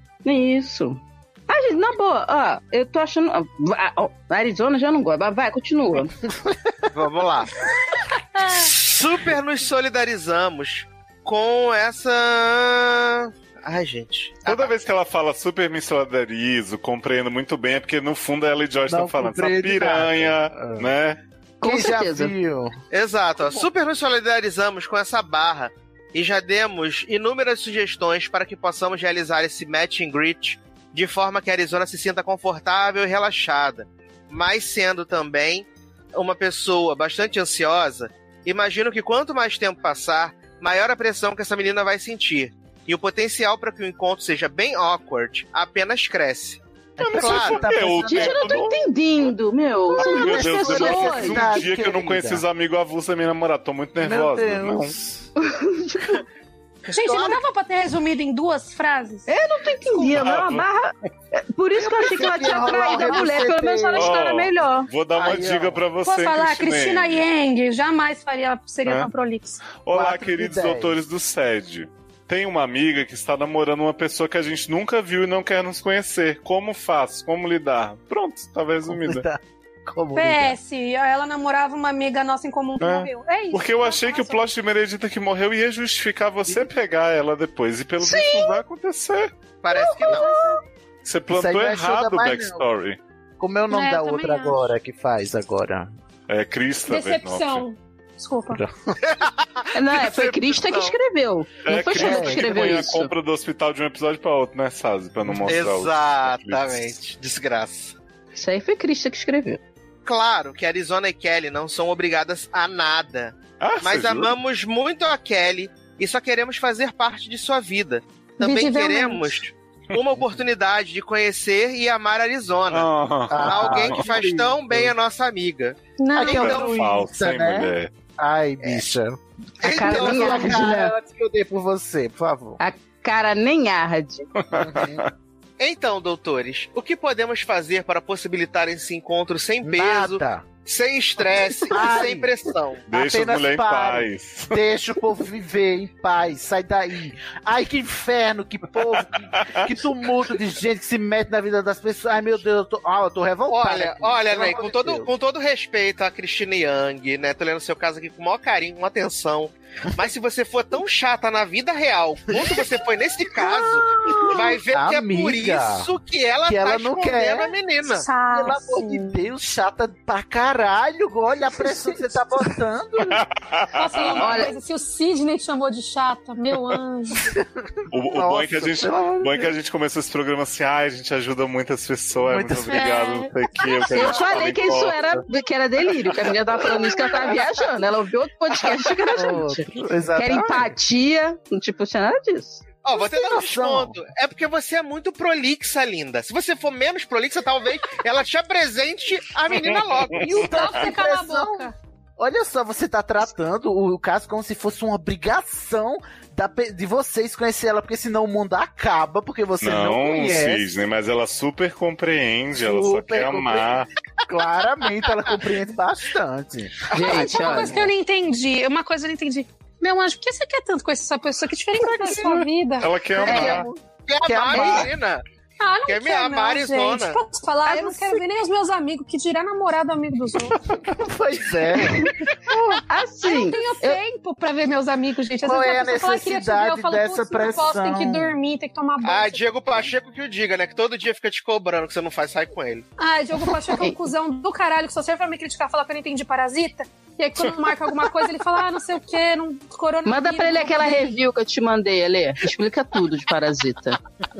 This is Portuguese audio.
É Isso. Ah, gente, na boa, ó, eu tô achando. ó, a- ó, Arizona já não gosta, mas vai, continua. Vamos lá. Ah, Super nos solidarizamos com essa. Ai, gente. Toda vez que ela fala super me solidarizo, compreendo muito bem, é porque no fundo ela e Joyce Não estão tá falando essa compreendo piranha, né? Quem já viu? Exato. ó. Super nos solidarizamos com essa barra e já demos inúmeras sugestões para que possamos realizar esse match and greet de forma que a Arizona se sinta confortável e relaxada. Mas sendo também uma pessoa bastante ansiosa, imagino que quanto mais tempo passar, maior a pressão que essa menina vai sentir. E o potencial para que o encontro seja bem awkward apenas cresce. É Eu não sei por Tá quê, É, o Gente, eu não tô Tá entendendo, meu. Ai, São meu duas Deus, pessoas. demorou um dia que eu não conheci os amigos avulsos da minha namorada. Tô muito nervosa. né? Deus. Gente, não dava pra ter resumido em duas frases? Eu não tô Tá entendendo. é uma barra- Por isso que eu achei que ela tinha atraído a mulher. Pelo menos ela história Ó, melhor. Vou dar uma Aí, ó. diga pra você, Posso falar, Cristina. Cristina Yang jamais faria, seria Hã? tão prolixa. Olá, Quatro de queridos dez. doutores do SED. Tem uma amiga que está namorando uma pessoa que a gente nunca viu e não quer nos conhecer. Como faço? Como lidar? Pronto, tava resumida. Como PS, ela namorava uma amiga nossa em comum que É. morreu. É isso. Porque eu achei que o plot de Meredita que morreu ia justificar você pegar ela depois. E pelo Sim. visto não vai acontecer. Parece que não. Você Isso aí plantou não é show errado da o Marvel. backstory. Como é o nome É, da eu também outra agora que faz agora? É Crista Decepção. Desculpa. Não, é, foi Crista que escreveu. Não É foi Xarope Crista que que põe escreveu a isso. compra do hospital de um episódio pra outro, né, Sazi? Pra não mostrar o- Exatamente. Desgraça. Isso aí foi Crista que escreveu. Claro que Arizona e Kelly não são obrigadas a nada. mas Ah, você jura? amamos muito a Kelly e só queremos fazer parte de sua vida. Também Visivelmente. queremos uma oportunidade de conhecer e amar Arizona. Ah, alguém que faz tão bem a nossa amiga. Não, Aqui é Então- o Falsa, hein, né? mulher? Ai, bicha. A cara nem arde, né? Ela te odeia por você, por favor. A cara nem arde. Então, doutores, o que podemos fazer para possibilitar esse encontro sem peso, Uhum. Nada. sem estresse e Pare. sem pressão? Deixa as Apenas mulheres em pare. paz. Deixa o povo viver em paz, sai daí. Ai, que inferno, que povo, que, que tumulto de gente que se mete na vida das pessoas. Ai, meu Deus, eu tô, ah, eu tô revoltado. Olha, aqui, olha, pelo Ney, amor com de todo, Deus. com todo respeito a Cristina Yang, né? Tô lendo seu caso aqui com o maior carinho, com atenção. Mas se você for tão chata na vida real quanto você foi nesse caso, vai ver que é Amiga, por isso que ela que tá ela não escondendo quer. a menina. Pelo amor de Deus, chata pra caralho. Olha a pressão que você tá botando. Posso falar uma coisa? Se o Sidney te chamou de chata, meu anjo. O, o bom, é que a gente, o bom é que a gente começou esse programa assim, ai, a gente ajuda muitas pessoas, Muitas muito obrigado, pessoas. não sei o que. o que a Eu gente falei fala que é isso importa. era, que era delírio, que a menina tava falando isso, que ela tava viajando. Ela ouviu outro podcast que era gente. Quer exatamente. empatia, tipo, não tinha nada disso. Ó, vou até dar um desconto. É porque você é muito prolixa, linda. Se você for menos prolixa, talvez ela te apresente a menina logo. E o Tá, você cala a boca. Olha só, você tá tratando o, o caso como se fosse uma obrigação da pe- de vocês conhecer ela, porque senão o mundo acaba, porque você não, Não, conhece. Cisne, mas ela super compreende, ela só Super quer amar. Claramente ela compreende bastante. Gente, uma coisa que eu não entendi. Uma coisa eu não entendi. Meu anjo, por que você quer tanto com essa pessoa? Que diferença da sua vida? Ela quer É, amar. Quer, é Quer amar, amar. é menina. Ah, não Quer quero, me amar, não, Arizona? gente. Posso falar? eu não quero ver nem os meus amigos, que dirá namorado amigo dos outros. Pois é. eu Assim, não tenho eu- tempo pra ver meus amigos, gente. Às Qual vezes é a pessoa fala, "Queria te ver", eu falo, necessidade "Putz, dessa não posso, Tem que pressão? dormir, tem que tomar banho. Ah, Diego Pacheco que o diga, né? Que todo dia fica te cobrando que você não faz, sai com ele. Ah, Diogo Pacheco é um cuzão do caralho que só serve pra me criticar, falar que eu não entendi parasita. E aí quando marca alguma coisa, ele fala, ah, não sei o quê, não coronavírus. Manda pra ele aquela review que eu te mandei, Alê. Explica tudo de Parasita.